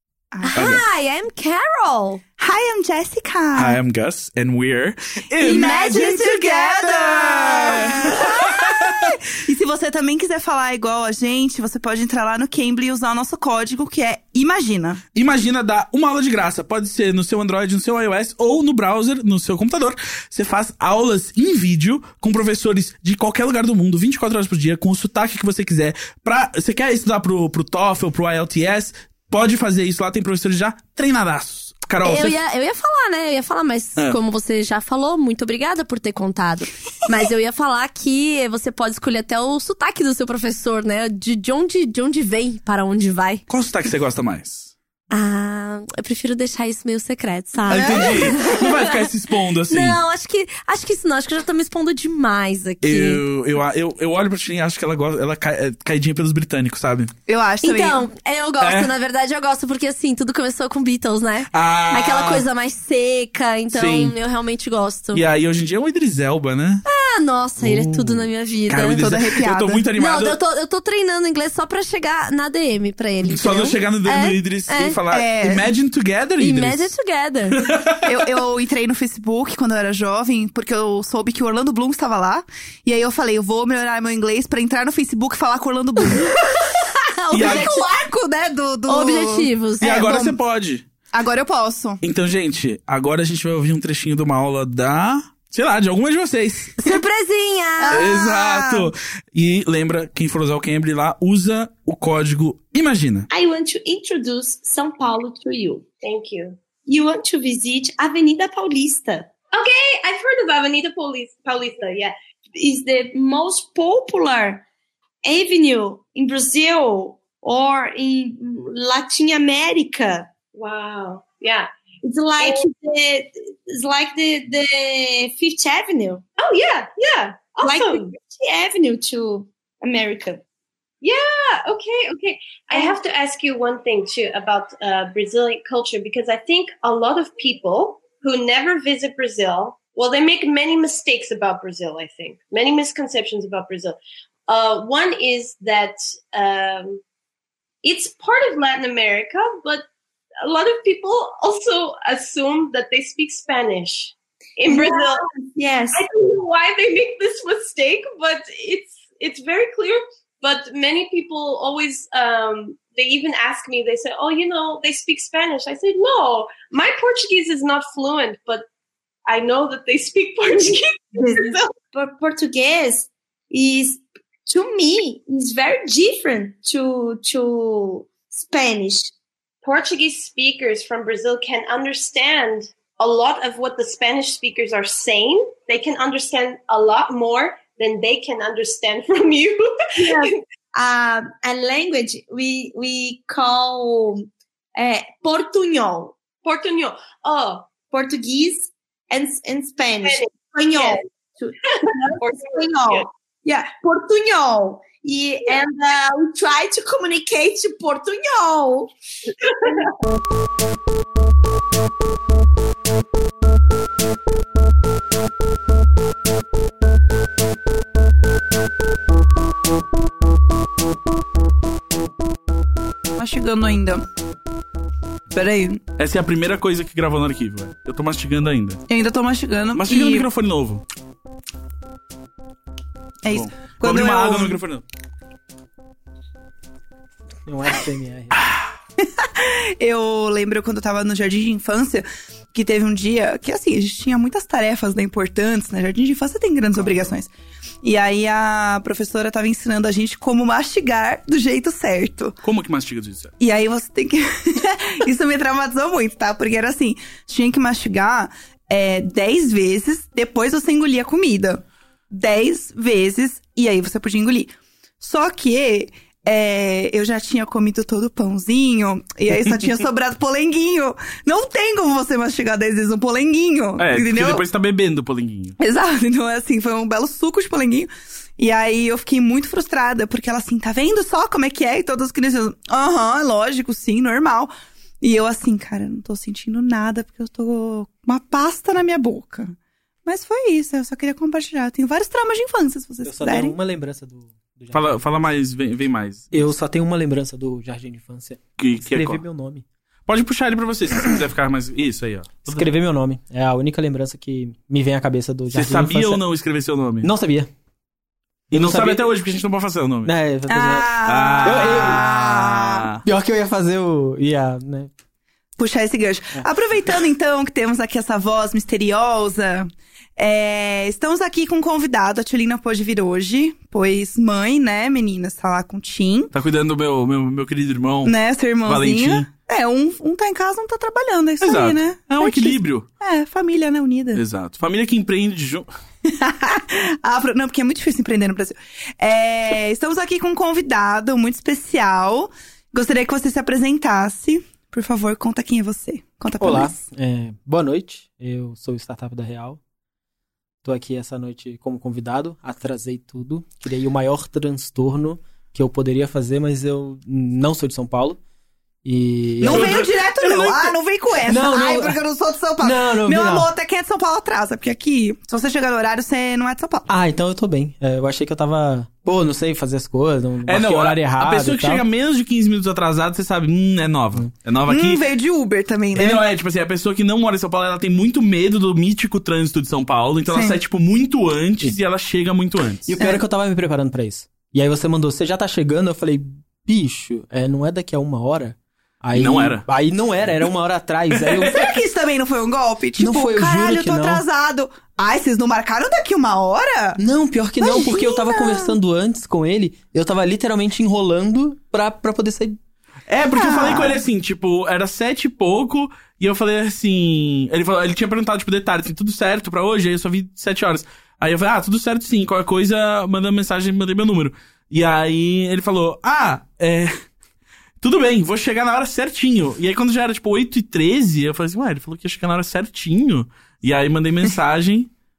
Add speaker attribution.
Speaker 1: Olha.
Speaker 2: Hi, I'm Carol.
Speaker 3: Hi, I'm Jessica.
Speaker 1: Hi, I'm Gus, and we're...
Speaker 2: Imagine Together!
Speaker 3: e se você também quiser falar igual a gente, você pode entrar lá no Cambly e usar o nosso código que é Imagina.
Speaker 1: Imagina dar uma aula de graça. Pode ser no seu Android, no seu iOS ou no browser, no seu computador. Você faz aulas em vídeo com professores de qualquer lugar do mundo, 24 horas por dia, com o sotaque que você quiser. Pra, você quer estudar pro, pro TOEFL, pro IELTS? Pode fazer isso lá, tem professores já treinadaços. Carol,
Speaker 2: Eu
Speaker 1: você...
Speaker 2: ia, eu ia falar, né? Eu ia falar, mas
Speaker 1: Ah.
Speaker 2: como você já falou, muito obrigada por ter contado. mas eu ia falar que você pode escolher até o sotaque do seu professor, né? De, de, onde, de onde vem, para onde vai.
Speaker 1: qual sotaque você gosta mais?
Speaker 2: Ah, eu prefiro deixar isso meio secreto,
Speaker 1: Ah,
Speaker 2: sabe?
Speaker 1: entendi. Não vai ficar se expondo assim.
Speaker 2: Não, acho que, acho que isso não. Acho que eu já tô me expondo demais aqui.
Speaker 1: Eu, eu, eu, eu olho pra Tini e acho que ela gosta. Ela cai, é caidinha pelos britânicos, sabe?
Speaker 3: Eu acho
Speaker 2: Então, eu gosto,
Speaker 1: É?
Speaker 2: na verdade eu gosto, porque assim, tudo começou com Beatles, né?
Speaker 1: Ah,
Speaker 2: Aquela coisa mais seca, então
Speaker 1: Sim.
Speaker 2: eu realmente gosto.
Speaker 1: E aí, hoje em dia é o Idris Elba, né?
Speaker 2: Ah, nossa, ele é tudo na minha vida.
Speaker 1: Hum. Cara, o Idris
Speaker 3: toda
Speaker 1: Elba-
Speaker 3: arrepiada.
Speaker 1: Eu tô muito animado.
Speaker 2: Não, eu tô, eu tô treinando inglês só pra chegar na DM pra ele.
Speaker 1: Só não
Speaker 2: entendeu?
Speaker 1: chegar no dedo
Speaker 2: É,
Speaker 1: do Idris
Speaker 2: é.
Speaker 1: e falar
Speaker 3: é.
Speaker 1: Imagine Together, Idris.
Speaker 2: Imagine together.
Speaker 3: eu, eu entrei no Facebook quando eu era jovem, porque eu soube que o Orlando Bloom estava lá. E aí eu falei, eu vou melhorar meu inglês pra entrar no Facebook e falar com o Orlando Bloom.
Speaker 2: O
Speaker 1: E
Speaker 2: obje-
Speaker 1: aí-
Speaker 3: o arco, né, do... do-
Speaker 2: Objetivos.
Speaker 1: E
Speaker 3: É,
Speaker 1: agora
Speaker 3: bom.
Speaker 1: você pode.
Speaker 3: Agora eu posso.
Speaker 1: Então, gente, agora a gente vai ouvir um trechinho de uma aula da. Sei lá, de alguma de vocês.
Speaker 3: Ah!
Speaker 2: Surpresinha!
Speaker 1: Exato! E lembra, quem for usar o Cambly lá, usa o código Imagina.
Speaker 4: I want to introduce São Paulo to you.
Speaker 5: Thank you.
Speaker 4: You want to visit Avenida Paulista.
Speaker 5: Hey, I've heard of Avenida Paulista, Paulista yeah.
Speaker 4: Is the most popular avenue in Brazil or in Latin America.
Speaker 5: Wow. Yeah.
Speaker 4: It's like
Speaker 5: Oh.
Speaker 4: the it's like the, the Fifth Avenue.
Speaker 5: Oh, yeah. Yeah.
Speaker 4: Like
Speaker 5: Awesome.
Speaker 4: the Fifth Avenue to America.
Speaker 5: yeah. Okay. Okay. I have to ask you one thing, too, about uh, Brazilian culture, because I think a lot of people who never visit Brazil, well, they make many mistakes about Brazil, I think, many misconceptions about Brazil. Uh, one is that um, it's part of Latin America, but a lot of people also assume that they speak Spanish in Brazil.
Speaker 4: Yes.
Speaker 5: I don't know why they make this mistake, but it's it's very clear. But many people always um, they even ask me. They say, "Oh, you know, they speak Spanish." I said, "No, my Portuguese is not fluent, but I know that they speak Portuguese."
Speaker 4: Por- Portuguese is to me is very different to to Spanish.
Speaker 5: Portuguese speakers from Brazil can understand a lot of what the Spanish speakers are saying. They can understand a lot more than they can understand from you.
Speaker 4: Uh, a language we we call uh, portuñol,
Speaker 5: Portuñol. Oh,
Speaker 4: Portuguese and and Spanish.
Speaker 5: Spanish,
Speaker 4: Espanhol.
Speaker 5: or
Speaker 4: Espanhol. Yeah, Portuñol. E, and uh, we try to communicate to Portuñol.
Speaker 3: Tá chegando ainda. Peraí,
Speaker 1: Essa é a primeira coisa que gravou no arquivo. Eu tô mastigando ainda.
Speaker 3: eu ainda tô mastigando.
Speaker 1: Mastiga no
Speaker 3: e-
Speaker 1: microfone novo.
Speaker 3: É isso.
Speaker 1: Bom, Quando uma água no microfone novo.
Speaker 6: Não é SMR.
Speaker 3: Eu lembro quando eu tava no jardim de infância, que teve um dia que, assim, a gente tinha muitas tarefas né, importantes, né? Jardim de infância tem grandes obrigações. E aí a professora tava ensinando a gente como mastigar do jeito certo.
Speaker 1: Como que mastiga disso?
Speaker 3: E aí você tem que. Isso me traumatizou muito, tá? Porque era assim: tinha que mastigar é, 10 vezes, depois você engolia a comida. 10 vezes, e aí você podia engolir. Só que é, eu já tinha comido todo o pãozinho, e aí só tinha sobrado polenguinho. Não tem como você mastigar 10 vezes um polenguinho.
Speaker 1: É, porque
Speaker 3: entendeu?
Speaker 1: depois você tá bebendo o polenguinho.
Speaker 3: Exato, então assim, foi um belo suco de polenguinho. E aí eu fiquei muito frustrada, porque ela assim, tá vendo só como é que é? E todas as crianças, aham, é lógico, sim, normal. E eu assim, cara, eu não tô sentindo nada, porque eu tô com uma pasta na minha boca. Mas foi isso, eu só queria compartilhar. Eu tenho vários traumas de infância, se vocês
Speaker 6: Eu só tenho
Speaker 3: quiserem.
Speaker 6: uma lembrança do, do jardim.
Speaker 1: Fala, fala mais, vem, vem mais.
Speaker 6: Eu só tenho uma lembrança do jardim de infância.
Speaker 1: Que, que é
Speaker 6: Escrever
Speaker 1: qual?
Speaker 6: meu nome.
Speaker 1: Pode puxar ele pra você, se você quiser ficar mais. Isso aí, ó.
Speaker 6: Escrever meu nome. É a única lembrança que me vem à cabeça do
Speaker 1: Você
Speaker 6: jardim de
Speaker 1: sabia
Speaker 6: infância.
Speaker 1: ou não escrever seu nome?
Speaker 6: Não sabia.
Speaker 1: E
Speaker 6: Eu
Speaker 1: não
Speaker 6: não
Speaker 1: sabe
Speaker 6: sabia.
Speaker 1: até hoje, porque a gente não pode fazer o nome.
Speaker 6: É, pois é.
Speaker 3: Ah!
Speaker 1: Ah!
Speaker 6: Pior que eu ia fazer o. Ia, né?
Speaker 3: puxar esse gancho.
Speaker 1: É.
Speaker 3: Aproveitando então que temos aqui essa voz misteriosa, é, estamos aqui com um convidado. A Tchulina pôde vir hoje, pois mãe, né, menina, está lá com o Tim,
Speaker 1: Tá cuidando do meu, meu, meu querido irmão.
Speaker 3: né, seu irmãozinho.
Speaker 1: Valentim.
Speaker 3: É, um, um tá em casa, um tá trabalhando, é isso
Speaker 1: Exato.
Speaker 3: aí, né?
Speaker 1: É um
Speaker 3: Certíssimo.
Speaker 1: equilíbrio.
Speaker 3: É, família, né, unida.
Speaker 1: Exato. Família que empreende junto.
Speaker 3: Ah, pro- não, porque é muito difícil empreender no Brasil. É, estamos aqui com um convidado muito especial. Gostaria que você se apresentasse. Por favor, conta quem é você. Conta pra
Speaker 6: Olá.
Speaker 3: nós.
Speaker 6: é, boa noite. Eu sou o Startup da Real. Tô aqui essa noite como convidado. Atrasei tudo. Criei o maior transtorno que eu poderia fazer, mas eu não sou de São Paulo. E.
Speaker 3: Não
Speaker 1: Eu-
Speaker 3: veio direto,
Speaker 1: eu
Speaker 3: não.
Speaker 1: não
Speaker 3: Ah, não vem com essa.
Speaker 6: Não,
Speaker 3: Ai,
Speaker 6: não.
Speaker 3: porque eu não sou de São Paulo.
Speaker 6: Não, não,
Speaker 3: Meu
Speaker 6: não.
Speaker 3: amor, até quem é de São Paulo atrasa, porque aqui, se você chegar no horário, você não é de São Paulo.
Speaker 6: Ah, então eu tô bem. É, eu achei que eu tava. Pô, não sei fazer as coisas, não marquei o horário
Speaker 1: É, a,
Speaker 6: errado.
Speaker 1: a pessoa que
Speaker 6: e tal.
Speaker 1: chega menos de 15 minutos atrasada, você sabe, hum, é nova. É nova aqui.
Speaker 3: Hum, veio de Uber também, né?
Speaker 1: É, Não, é, tipo assim, a pessoa que não mora em São Paulo, ela tem muito medo do mítico trânsito de São Paulo, então ela
Speaker 3: Sim.
Speaker 1: sai, tipo, muito antes e ela chega muito antes.
Speaker 6: E o pior é que eu tava me preparando pra isso. E aí você mandou, você já tá chegando? Eu falei, bicho, é, não é daqui a uma hora? Aí,
Speaker 1: Não era.
Speaker 6: Aí não era, era uma hora atrás. Aí eu,
Speaker 3: Será que isso também não foi um golpe? Tipo,
Speaker 6: foi, eu juro
Speaker 3: caralho, eu
Speaker 6: que
Speaker 3: tô
Speaker 6: não.
Speaker 3: atrasado. Ai, vocês não marcaram daqui uma hora?
Speaker 6: não, pior que não, porque eu tava conversando antes com ele, eu tava literalmente enrolando pra, pra poder sair.
Speaker 1: É, porque eu
Speaker 3: Ah.
Speaker 1: falei com ele assim, tipo, era sete e pouco, e eu falei assim. Ele, falou, ele tinha perguntado, tipo, detalhes, assim, tudo certo pra hoje? Aí eu só vi sete horas. Aí eu falei, ah, tudo certo sim, qualquer coisa, manda mensagem, mandei meu número. E aí ele falou, ah, é. Tudo bem, vou chegar na hora certinho. E aí quando já era, tipo, 8 e 13, eu falei assim, ué, ele falou que ia chegar na hora certinho. E aí mandei mensagem.